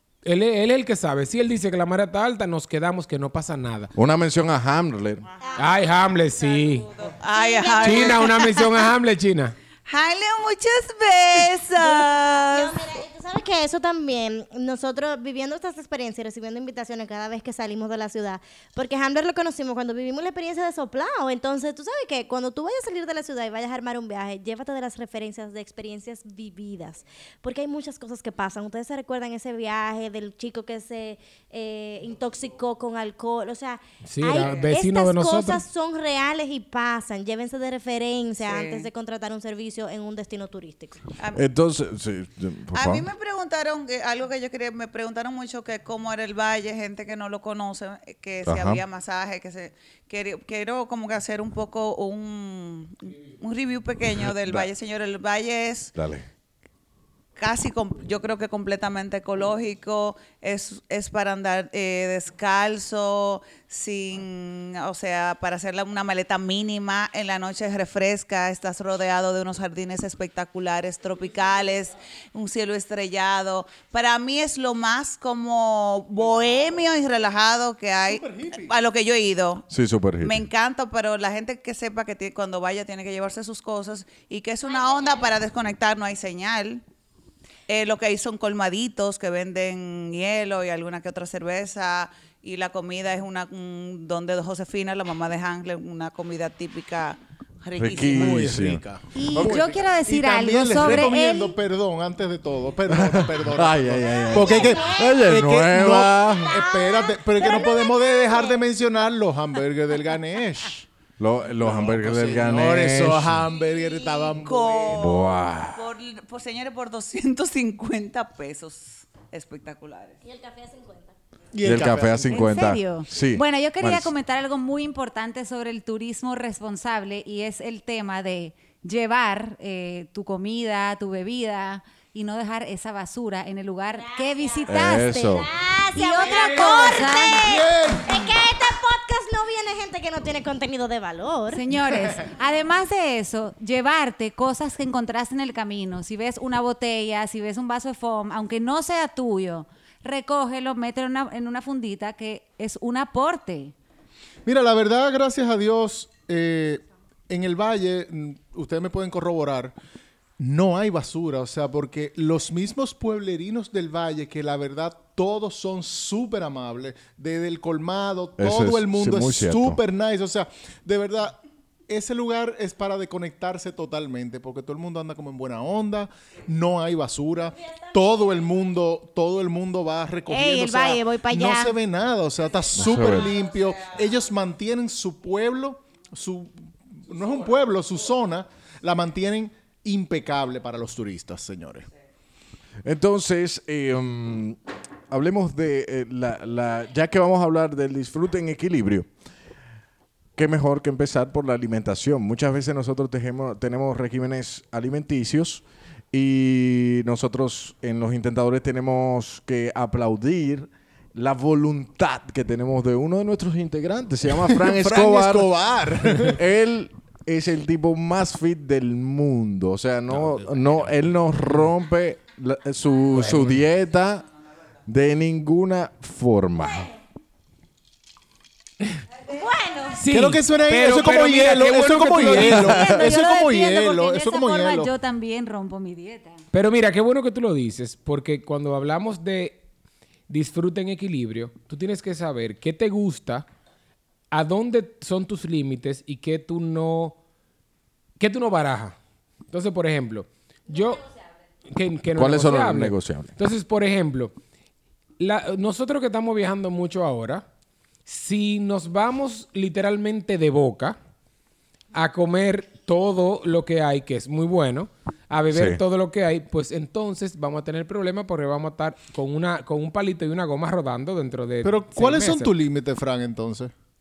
Él, es- él es el que sabe. Si él dice que la marea está alta, nos quedamos, que no pasa nada. Una mención a Hamlet. Ay, Hamlet, sí. Ay, ay. China, una mención a Hamlet, China. Jale, muchos besos. Sabes que eso también, nosotros viviendo estas experiencias y recibiendo invitaciones cada vez que salimos de la ciudad, porque Hamler lo conocimos cuando vivimos la experiencia de soplado, entonces tú sabes que cuando tú vayas a salir de la ciudad y vayas a armar un viaje, llévate de las referencias de experiencias vividas, porque hay muchas cosas que pasan. Ustedes se recuerdan ese viaje del chico que se eh, intoxicó con alcohol, o sea, Sí, hay- era vecino estas de nosotros. cosas son reales y pasan. Llévense de referencia Sí. antes de contratar un servicio en un destino turístico. Entonces, sí, por A favor. mí me preguntaron, que- algo que yo quería, me preguntaron mucho que cómo era el valle, gente que no lo conoce, eh, que si Ajá. había masaje, que se... Quiero, quiero como que hacer un poco un, un review pequeño del Da- valle, señor. El valle es Dale. Casi, yo creo que completamente ecológico, es, es para andar eh, descalzo, sin, o sea, para hacer una maleta mínima, en la noche refresca, estás rodeado de unos jardines espectaculares, tropicales, un cielo estrellado. Para mí es lo más como bohemio y relajado que hay, a lo que yo he ido. Sí, súper hippie. Me encanta, pero la gente que sepa que cuando vaya tiene que llevarse sus cosas y que es una onda para desconectar, no hay señal. Eh, lo que hay son colmaditos que venden hielo y alguna que otra cerveza. Y la comida es una un don de Josefina, la mamá de Hangle, una comida típica riquísima. Muy rica. Y Ok. yo quiero decir y algo les sobre recomiendo, él. perdón, antes de todo, perdón, perdón. Ay, ay, ay, ay. Porque es que, Ella es que nueva. no, espérate, pero es que no podemos de- dejar de mencionar los hamburgues del Ganesh. Lo- los hamburgues del Señores, esos Ganesh. hamburgues estaban Con- por, por, señores, por 250 pesos espectaculares. Y el café a 50. Y el café a ¿En 50. serio? Sí. Bueno, yo quería comentar algo muy importante sobre el turismo responsable y es el tema de llevar eh, tu comida, tu bebida y no dejar esa basura en el lugar que visitaste. Eso. Gracias. Y otra cosa, corte. Es que este podcast no viene gente que no tiene contenido de valor. Señores, además de eso, llevarte cosas que encontraste en el camino. Si ves una botella, si ves un vaso de foam, aunque no sea tuyo, recógelo, mételo en una, en una fundita que es un aporte. Mira, la verdad, gracias a Dios, eh, en el valle, mm, ustedes me pueden corroborar, no hay basura, o sea, porque los mismos pueblerinos del valle, que la verdad todos son súper amables, desde el colmado, Eso todo es, el mundo es súper nice, o sea, de verdad, ese lugar es para desconectarse totalmente, porque todo el mundo anda como en buena onda, no hay basura, todo el mundo, todo el mundo va recogiendo. Ey, el o sea, valle, voy pa' No allá. se ve nada, o sea, está se súper limpio. Ellos mantienen su pueblo, su no es un pueblo, su zona, la mantienen impecable para los turistas, señores. Entonces, eh, um, hablemos de eh, la, la- ya que vamos a hablar del disfrute en equilibrio. Qué mejor que empezar por la alimentación. Muchas veces nosotros tejemos- tenemos regímenes alimenticios y nosotros en los intentadores tenemos que aplaudir la voluntad que tenemos de uno de nuestros integrantes. Se llama Fran Escobar. Escobar. él es el tipo más fit del mundo. O sea, no, no, él no rompe la- su, su dieta de ninguna forma. Bueno, Sí, Creo que eso era- pero- eso es como pero mira, hielo, qué eso como que tú lo hielo. dices. Entiendo, Eso como hielo, eso como forma hielo. Yo también rompo mi dieta. Pero mira, qué bueno que tú lo dices, porque cuando hablamos de disfrute en equilibrio, tú tienes que saber qué te gusta, a dónde son tus límites y qué tú no, qué tú no barajas. Entonces, por ejemplo, yo... que- que no es ¿Cuáles son los negociable. negociables? Entonces, por ejemplo, la- nosotros que estamos viajando mucho ahora, si nos vamos literalmente de boca a comer todo lo que hay, que es muy bueno, a beber Sí. todo lo que hay, pues entonces vamos a tener problemas porque vamos a estar con una con un palito y una goma rodando dentro de Pero, seis ¿cuáles son tus límites, Fran, entonces?